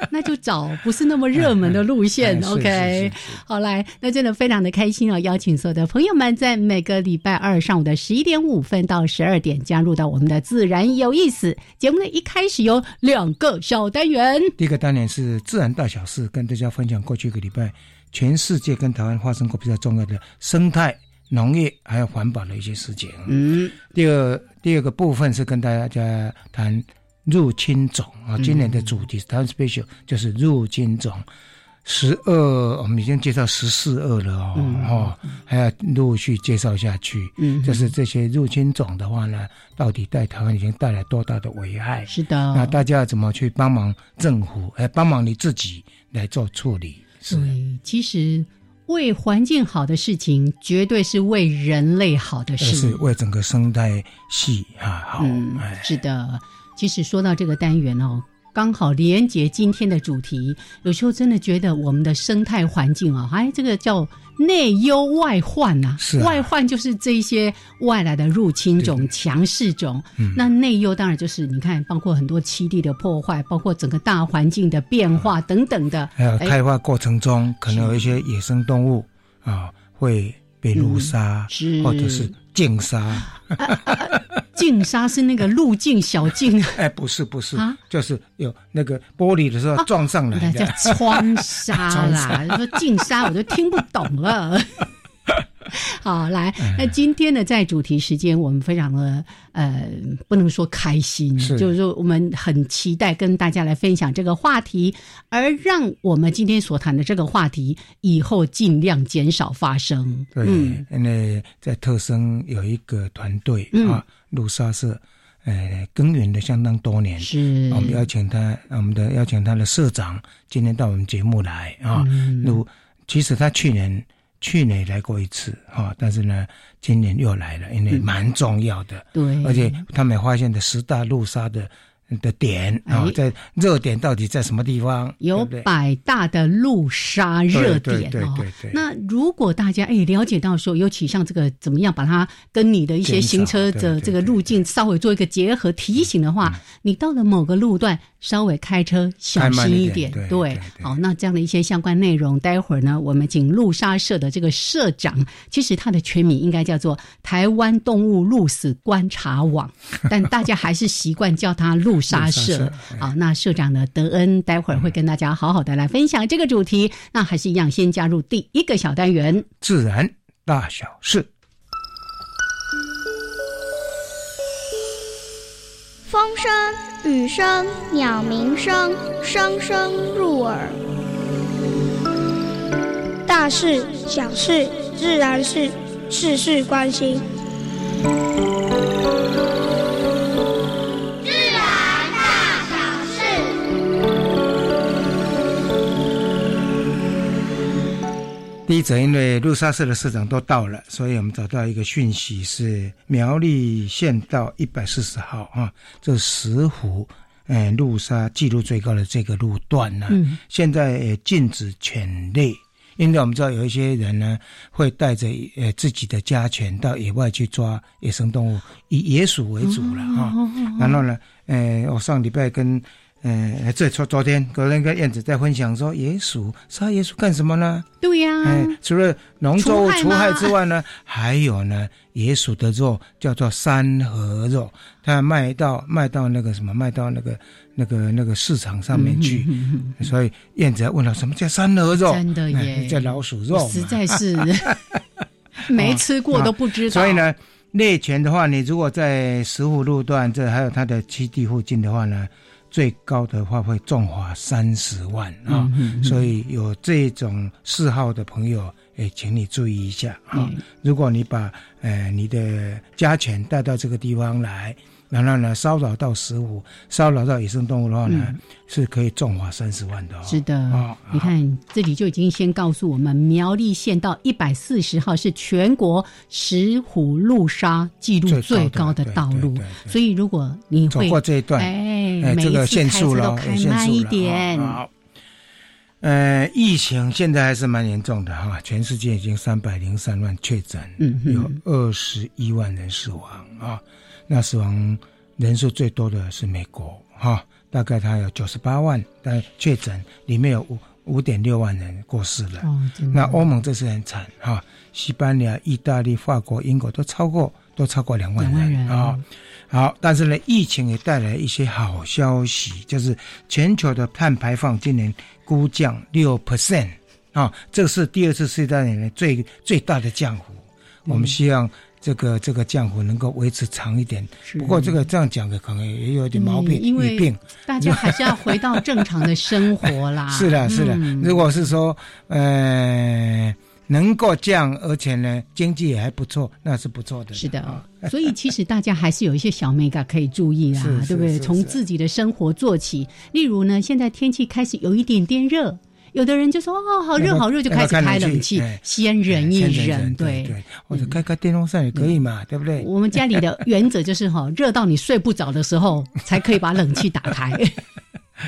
那就找不是那么热门的路线。 哎是 OK，是是是好来，那真的非常的开心哦！邀请所有的朋友们在每个礼拜二上午的十一点五分到十二点加入到我们的自然有意思节目的一开始有两个小单元，第一个当然是自然大小事，跟大家分享过去一个礼拜全世界跟台湾发生过比较重要的生态、农业还有环保的一些事情。嗯，第二第二个部分是跟大家谈入侵种啊，嗯今年的主题、台湾 special 就是入侵种。十二，我们已经介绍十四二了哦，哦，还要陆续介绍下去。嗯就是这些入侵种的话呢，到底对台湾已经带来多大的危害？是的，那大家要怎么去帮忙政府，哎，帮忙你自己来做处理？是对，其实为环境好的事情，绝对是为人类好的这事。呃是为整个生态系啊好，嗯，哎，是的。其实说到这个单元哦，刚好连接今天的主题。有时候真的觉得我们的生态环境啊、哎，这个叫内忧外患呐、是啊外患就是这一些外来的入侵种、强势种。嗯那内忧当然就是你看，包括很多栖地的破坏，包括整个大环境的变化等等 的。还有哎开发过程中可能有一些野生动物啊会被嗯捕杀，是啊或者是禁杀。净沙是那个路径小径，哎，不是不是啊，哦就是有那个玻璃的时候撞上那来叫的。窗 纱啦，说净纱我都听不懂了。好，来，哎那今天呢，在主题时间，我们非常的呃，不能说开心，是就是说我们很期待跟大家来分享这个话题，而让我们今天所谈的这个话题以后尽量减少发生。对嗯，因为在特生有一个团队啊，陆沙社，呃，耕耘了相当多年。是，我们邀请他，我们的邀请他的社长今天到我们节目来啊。嗯陆、其实他去年去年也来过一次啊，但是呢，嗯今年又来了，因为蛮重要的。对，而且他们发现的十大陆沙的的点啊、哎在热点到底在什么地方？有对不对百大的路杀热点对对哦对对对。那如果大家哎了解到说，尤其像这个怎么样把它跟你的一些减少行车对的对嗯这个路径稍微做一个结合提醒的话，你到了某个路段稍微开车小开慢心一一点对对对好，那这样的一些相关内容，待会儿呢，我们请路杀社的这个社长，其实他的全名应该叫做台湾动物路死观察网， 但大家还是习惯叫他路杀路社杀。社哎好，那社长呢，德恩待会儿会跟大家好好的来分享这个主题。那还是一样，先加入第一个小单元。自然大小事。风声、雨声、鸟鸣声，声声入耳。大事、小事、自然是，事事关心。第一则，因为陆沙社的社长都到了，所以我们找到一个讯息是苗栗县道一百四十号啊，这石湖，嗯、陆沙记录最高的这个路段呢、嗯现在也禁止犬类，因为我们知道有一些人呢会带着呃自己的家犬到野外去抓野生动物，以野鼠为主了啊。然后呢，呃，我上礼拜跟呃，这昨昨天昨天跟呃燕子在分享说，野鼠杀野鼠干什么呢？对呀、哎，除了农作物嗯除除害害吗之外 呢，还有呢，野鼠的肉叫做山河肉，它卖到卖到那个什么，卖到那个那个那个市场上面嗯去。所以燕子还问了，什么叫山河肉？真的耶哎叫老鼠肉嘛。实在 是没吃过都不知道。哦所以，呢，猎犬的话，你如果在石湖路段这还有它的基地附近的话呢，最高的话会重罚三十万啊、嗯所以有这种嗜好的朋友，哎，请你注意一下啊、嗯如果你把呃你的家犬带到这个地方来。然后呢，骚扰到石虎，骚扰到野生动物的话呢，是可以重罚三十万的、哦。嗯是的，哦你看这里就已经先告诉我们，苗栗县道一百四十号是全国石虎路杀记录最最高高的的道路对对，对对所以如果你走会过这一段，哎哎，，每这一个次开限速车了都哦，开有限慢速一了哦点，好，呃，疫情现在还是蛮严重的哈，全世界已经三百零三万确诊，嗯哼有二十一万人死亡啊。那死亡人数最多的是美国哈，大概它有九十八万，但确诊里面有五五点六万人过世了。哦，真那的，欧盟这次很惨哈，西班牙、意大利、法国、英国都超过都超过两万两万人人啊、好，但是呢，疫情也带来一些好消息，就是全球的碳排放今年估降六 percent 啊，这是第二次世界大战以来最最大的降幅。嗯我们希望这个这个降幅能够维持长一点。是不过这个这样讲的可能也有点毛病，嗯嗯因为语病。大家还是要回 到正常的生活啦。是的，是的。嗯如果是说，呃，能够降，而且呢，经济也还不错，那是不错的。是的啊，所以其实大家还是有一些小美感可以注意啦是，是对不对？是从是自己的生活做起，例如呢，现在天气开始有一点点热，有的人就说哦，好热要不好热，就开要始不要开开冷冷气气哎，先忍一先忍，对。对嗯对，或者开开电风扇也可以嘛，对不对？我们家里的原则就是哈，热到你睡不着的时候，才可以把冷气打 开。